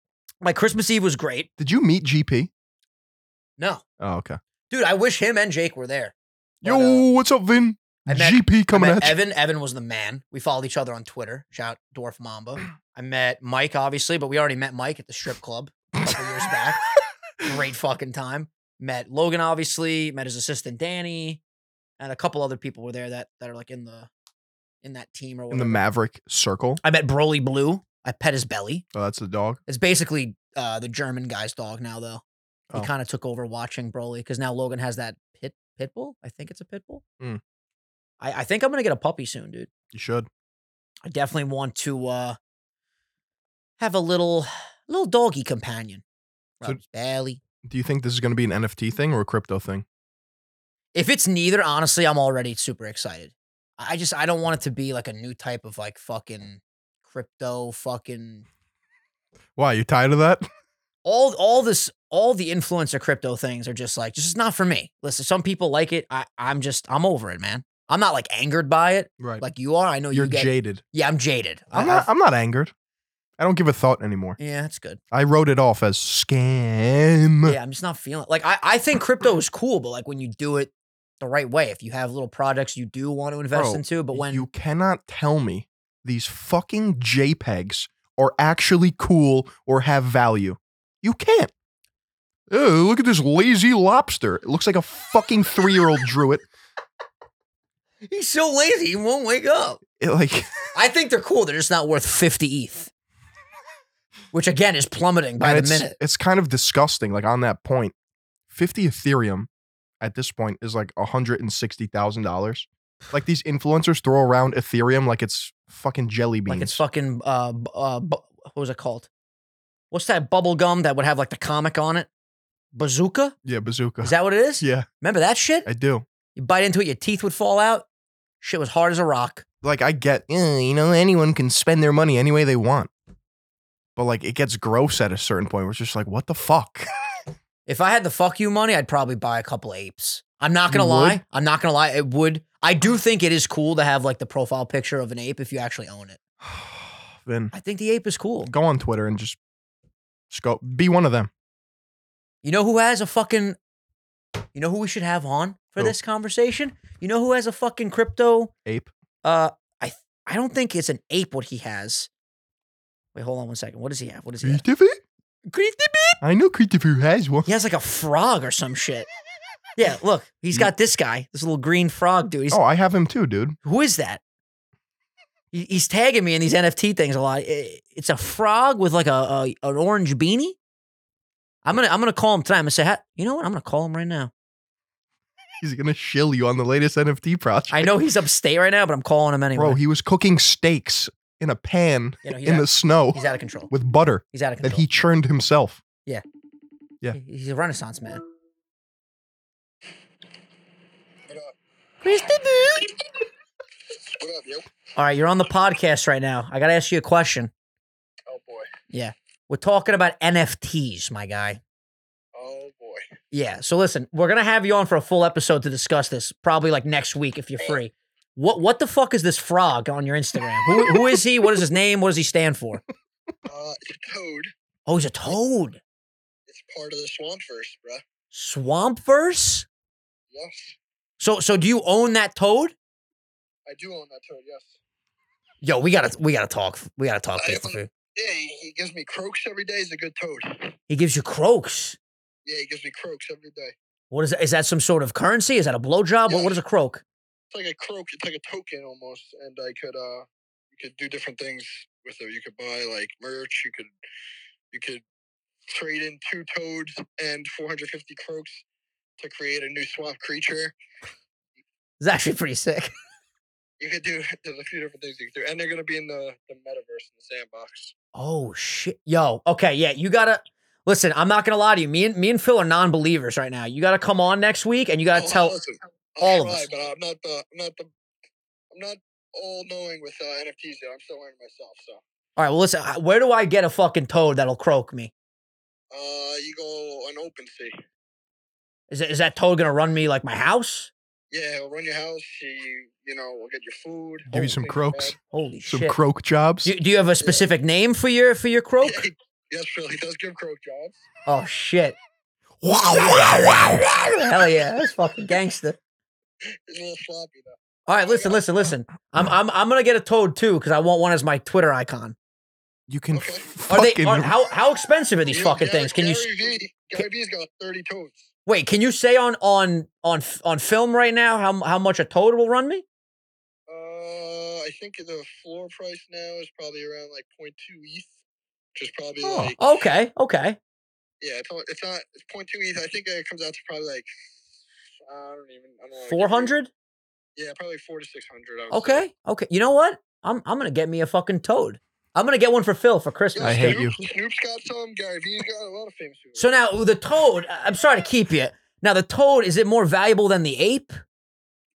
My Christmas Eve was great. Did you meet GP? No, Oh, okay. dude, I wish him and Jake were there. But, uh, Yo, what's up, Vin? I met- GP coming I met at you. Evan. Evan was the man. We followed each other on Twitter. Shout Dwarf Mamba. I met Mike, obviously, but we already met Mike at the strip club a couple years back. Great fucking time. Met Logan, obviously. Met his assistant Danny, and a couple other people were there that that are like in the in that team or In whatever. the Maverick circle. I met Broly Blue. I pet his belly. Oh, that's the dog. It's basically uh, the German guy's dog now, though. He Oh. kind of took over watching Broly because now Logan has that pit pit bull. I think it's a pit bull. Mm. I, I think I'm gonna get a puppy soon, dude. You should. I definitely want to uh have a little little doggy companion. So- Rub his belly. Do you think this is going to be an NFT thing or a crypto thing? If it's neither, honestly, I'm already super excited. I I just I don't want it to be like a new type of like fucking crypto fucking Why? You tired of that? all all this all the influencer crypto things are just like just not for me. Listen, some people like it. I I'm just I'm over it, man. I'm not like angered by it Right. like you are. I know You're you get jaded. Yeah, I'm jaded. I- I'm not. I've- I'm not angered. I don't give a thought anymore. yeah, that's good. I wrote it off as scam. Yeah, I'm just not feeling like I, I think crypto is cool, but like when you do it the right way, if you have little products you do want to invest Bro, into, but when you cannot tell me these fucking JPEGs are actually cool or have value. You can't. Oh, look at this lazy lobster. It looks like a fucking three year old drew it. He's so lazy, he won't wake up. It like I think they're cool. They're just not worth 50 ETH, which again is plummeting by and the it's, minute. It's kind of disgusting. Like on that point, fifty Ethereum at this point is like hundred and sixty thousand dollars. Like these influencers throw around Ethereum like it's fucking jelly beans. Like it's fucking, uh, bu- uh, bu- what was it called? What's that bubble gum that would have like the comic on it? Bazooka? yeah, bazooka. Is that what it is? yeah, Remember that shit? I do. You bite into it, your teeth would fall out. Shit was hard as a rock. Like I get, eh, you know, anyone can spend their money any way they want, but like it gets gross at a certain point. Where it's just like, what the fuck? If I had the fuck you money, I'd probably buy a couple apes. I'm not gonna You lie. would? I'm not gonna lie. It would. I do think it is cool to have like the profile picture of an ape if you actually own it. Then I think the ape is cool. go on Twitter and just, just go be one of them. You know who has a fucking. You know who we should have on for Who? this conversation? You know who has a fucking crypto? Ape. Uh, I th- I don't think it's an ape. What he has. Wait, hold on one second. What does he have? What does Hmm? he have? I know Christopher has one. He has like a frog or some shit. Yeah, look, he's Hmm? got this guy, this little green frog dude. He's Oh, I have him too, dude. Who is that? He- He's tagging me in these NFT things a lot. I- It's a frog with like a, a an orange beanie. I'm gonna I'm gonna call him tonight. I'm gonna say, "Ha- you know what? I'm gonna call him right now. He's gonna shill you on the latest NFT project. I know he's upstate right now, but I'm calling him anyway. Bro, he was cooking steaks in a pan You know, he's, in out, the snow he's out of control. with butter He's out of that control. he churned himself. yeah. He- He's a Renaissance man. What up, yo? All right, you're on the podcast right now. I gotta ask you a question. Oh boy. We're talking about NFTs, my guy. Oh boy. Yeah. So listen, we're gonna have you on for a full episode to discuss this, probably like next week if you're free. What what the fuck is this frog on your Instagram? Who, who is he? What is his name? What does he stand for? Uh, it's a toad. Oh, he's a toad. It's part of the Swampverse, bruh. Swamp verse. Yes, So so do you own that toad? I do own that toad. Yes. Yo, we gotta we gotta talk. We gotta talk. I- Christopher. Yeah, he, he gives me croaks every day. He's a good toad. He gives you croaks. Yeah, he gives me croaks every day. What is that? Is that some sort of currency? Is that a blowjob? What, what is a croak? It's like a croak. It's like a token almost, and I could uh, you could do different things with it. You could buy like merch. You could, you could trade in two toads and 450 croaks to create a new swamp creature. It's actually pretty sick. You could do there's a few different things you could do, and they're gonna be in the the metaverse in the sandbox. Oh shit. Yo, okay, yeah, you gotta listen, I'm not gonna lie to you. Me and me and Phil are non-believers right now. You gotta come on next week and you gotta I'll- tell listen, all of try, us. But I'm not the I'm not the I'm not all knowing with uh, NFTs yet. I'm still learning myself. So All right, well, listen, I- where do I get a fucking toad that'll croak me? uh, you go on OpenSea. Is, that- is that toad gonna run me like my house? Yeah, he'll run your house. He you know will get your food. Give you some things like croaks, that. Holy some shit! croak jobs. do, do you have a specific name for your for your croak? Yeah, he- yes, Phil. He does give croak jobs. Oh shit! Wow, wow, wow, wow. Hell yeah, that's fucking gangster. He's a little sloppy though. All right, listen, listen, listen. I'm I'm I'm gonna get a toad too because I want one as my Twitter icon. You can Okay. Are they fucking are, how how expensive are these You know, fucking Gary- things? Can you s- Gary V, Gary V's got 30 toads. wait? Can you say on on on f- on film right now how how much a toad will run me? Uh, I think the floor price now is probably around like 0.2 ETH, which is probably Oh, like okay, okay. Yeah, it's, all, it's not it's point two ETH. I think it comes out to probably like I don't even I don't wanna give you- Four hundred. Yeah, probably four to six hundred. Okay, okay. You know what? I'm I'm gonna get me a fucking toad. I'm gonna get one for Phil for Christmas. I hate you. Snoop's got some. Gary Vee's got a lot of famous people. So now the toad. I- I'm sorry to keep you. Now the toad is it more valuable than the ape?